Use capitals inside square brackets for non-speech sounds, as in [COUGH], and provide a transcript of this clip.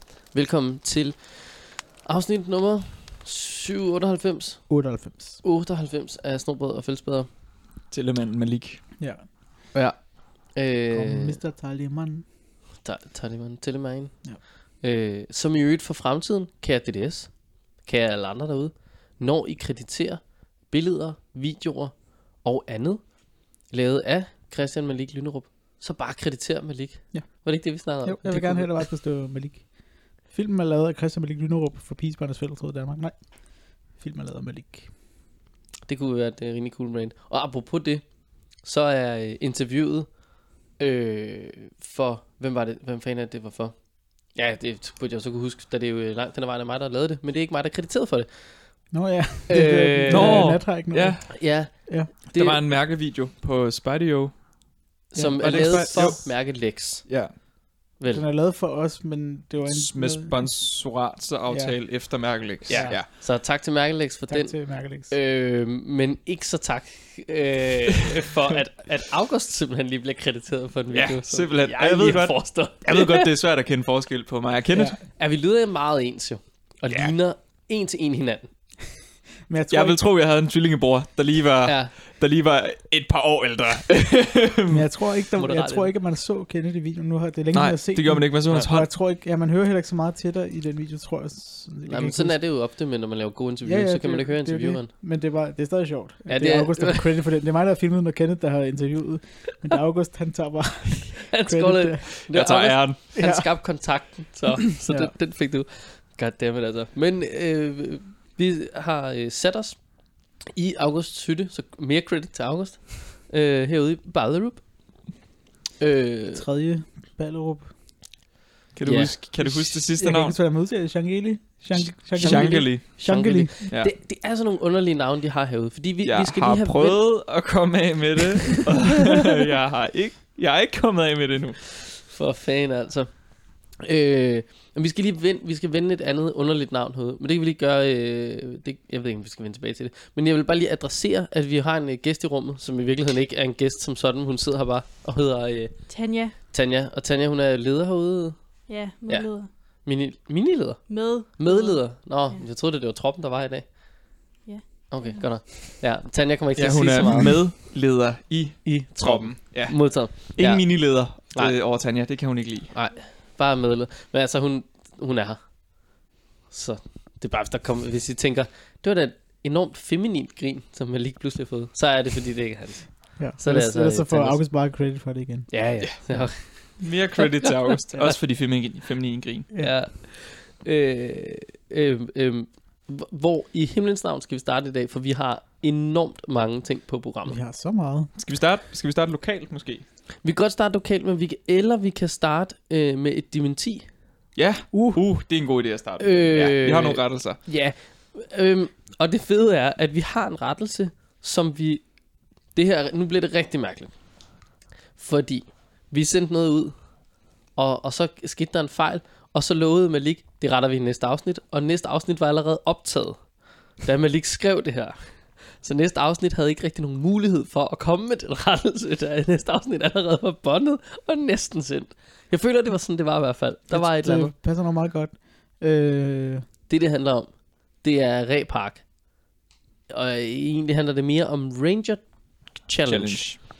Velkommen til afsnit nummer 798. 98. 98 af Snobrød og Fællesbæder. Tillemanden Malik. Ja. Ja. Kom, Øh, Mr. Taliman. Ta- Taliban Telemann. Ja. Øh, som i øvrigt for fremtiden, kære DDS, kære alle andre derude, når I krediterer billeder, videoer og andet, lavet af Christian Malik Lynerup, så bare krediter Malik. Ja. Var det ikke det, vi snakkede om? Jo, jeg vil Det gerne kunne- have, at der bare skal stå Malik. Filmen er lavet af Christian Malik Lynerup for Pigesbarnets Fællesråd i Danmark. Nej. Filmen er lavet af Malik. Det kunne være et øh, rimelig cool brand. Og apropos det, så er øh, interviewet øh, for... Hvem var det? Hvem fanden er det, det var for? Ja, det burde jeg så kunne huske, da det er jo øh, langt den ad vejen af mig, der lavede det. Men det er ikke mig, der er krediteret for det. Nå ja. [LAUGHS] Øh, Det er nå. nathæk nu. Ja, Ja. Ja. Det, der var en mærkevideo på Spideo. som ja. er Og Lex lavet var- for mærket Lex. Ja. Vel. Den er lavet for os, men det var en... Med sponsoratsaftale ja. efter Mærkelix. Ja. ja. Så tak til mærket Lex for Tak den. til Mærkelix. Øh, men ikke så tak øh, for, at, at August simpelthen lige bliver krediteret for den Ja, video. som simpelthen. Jeg, Og jeg ved lige godt- forestår. Jeg ved godt, det er svært at kende forskel på mig og Kenneth. Ja. Ja, vi lyder meget ens jo. Og Ja. ligner en til en hinanden. Men jeg tror, Jeg vil ikke, tro, jeg havde en tvillingebror, der lige var, ja. Ja. der lige var et par år ældre. men jeg tror ikke, der, jeg Moderat tror ikke at man så Kenneth i videoen. Nu har det er længe, Nej, jeg har set det gjorde man den. ikke. Man så hans Og hånd. jeg tror ikke, ja, man hører heller ikke så meget til dig i den video, tror jeg. Sådan, jeg Nej, kan men ikke sådan huske. er det jo ofte, men når man laver gode interviews, ja, ja, så kan man ikke høre det er jo det. intervieweren. Men det, var, det er stadig sjovt. Ja, Ja, det, det er- er August, der får credit for den. Det er mig, der har filmet med Kenneth, der har interviewet. Men det er August, han tager bare [LAUGHS] Han, credit. skålede, der. det Jeg var tager Anders, æren. han Ja. skabte kontakten, så, så [LAUGHS] Ja. den, den fik du. Goddammit altså. Men øh, vi har øh, sat os i August hytte, så mere credit til August, øh, herude i Ballerup. Øh, Tredje Ballerup. Kan du, Ja. ja. huske, kan du huske det sidste jeg kan navn? ikke huske, hvad man udtaler. Shangeli? Shang- Shangeli? Shankali. Shangeli. Ja. det, det er sådan nogle underlige navne, de har herude, fordi vi, Jeg vi skal har lige have prøvet at komme af med [LAUGHS] det. og jeg har ikke jeg er ikke kommet af med det nu. For fanden altså. Øh, men vi skal lige vende, vi skal vende et andet underligt navn herude, men det kan vi lige gøre, øh, det, jeg ved ikke, om vi skal vende tilbage til det. Men jeg vil bare lige adressere, at vi har en øh, gæst i rummet, som i virkeligheden ikke er en gæst som sådan. Hun sidder her bare og hedder øh, Tanja, Tanja, og Tanja hun er leder herude. ja, medleder. Ja. Mini, minileder? Med. Medleder? Nå, jeg troede, det var troppen, der var i dag. Ja. Okay, godt nok. Ja, Tanja kommer ikke til Ja, at hun sige så er meget. medleder i I troppen. Ja. Modtaget. Ingen Ja. ja. minileder Nej. øh, over Tanja, det kan hun ikke lide. Bare medlem. Men altså, hun, hun er her. Så det er bare, hvis, der kom, hvis I tænker, det var da et enormt feminint grin, som man lige pludselig har fået. Så er det, fordi det ikke er hans. Ja. Så er det altså Ellers så får Tandis. August bare credit for det igen. Ja, ja. ja. Mere credit til [LAUGHS] August. Også for de feminine, feminine grin. ja. Øh, øh, øh, hvor i himlens navn skal vi starte i dag, for vi har enormt mange ting på programmet. Vi har så meget. Skal vi starte, skal vi starte lokalt måske? Vi kan godt starte lokalt, men vi kan, eller vi kan starte øh, med et dementi. Ja, Uh. uh, det er en god idé at starte. Øh. Ja, vi har nogle rettelser. Ja, øhm, og det fede er, at vi har en rettelse, som vi... Det her, nu bliver det rigtig mærkeligt. Fordi vi sendte noget ud, og, og så skete der en fejl, og så lovede Malik, det retter vi i næste afsnit, og næste afsnit var allerede optaget, da Malik skrev det her. Så næste afsnit havde ikke rigtig nogen mulighed for at komme med den rettelse, da næste afsnit allerede var bondet og næsten sendt. Jeg føler, det var sådan, det var i hvert fald. Der var et eller andet. Det passer nok meget godt. Øh, Det, det handler om, det er Repark. Og egentlig handler det mere om Ranger Challenge, Challenge. Challenge.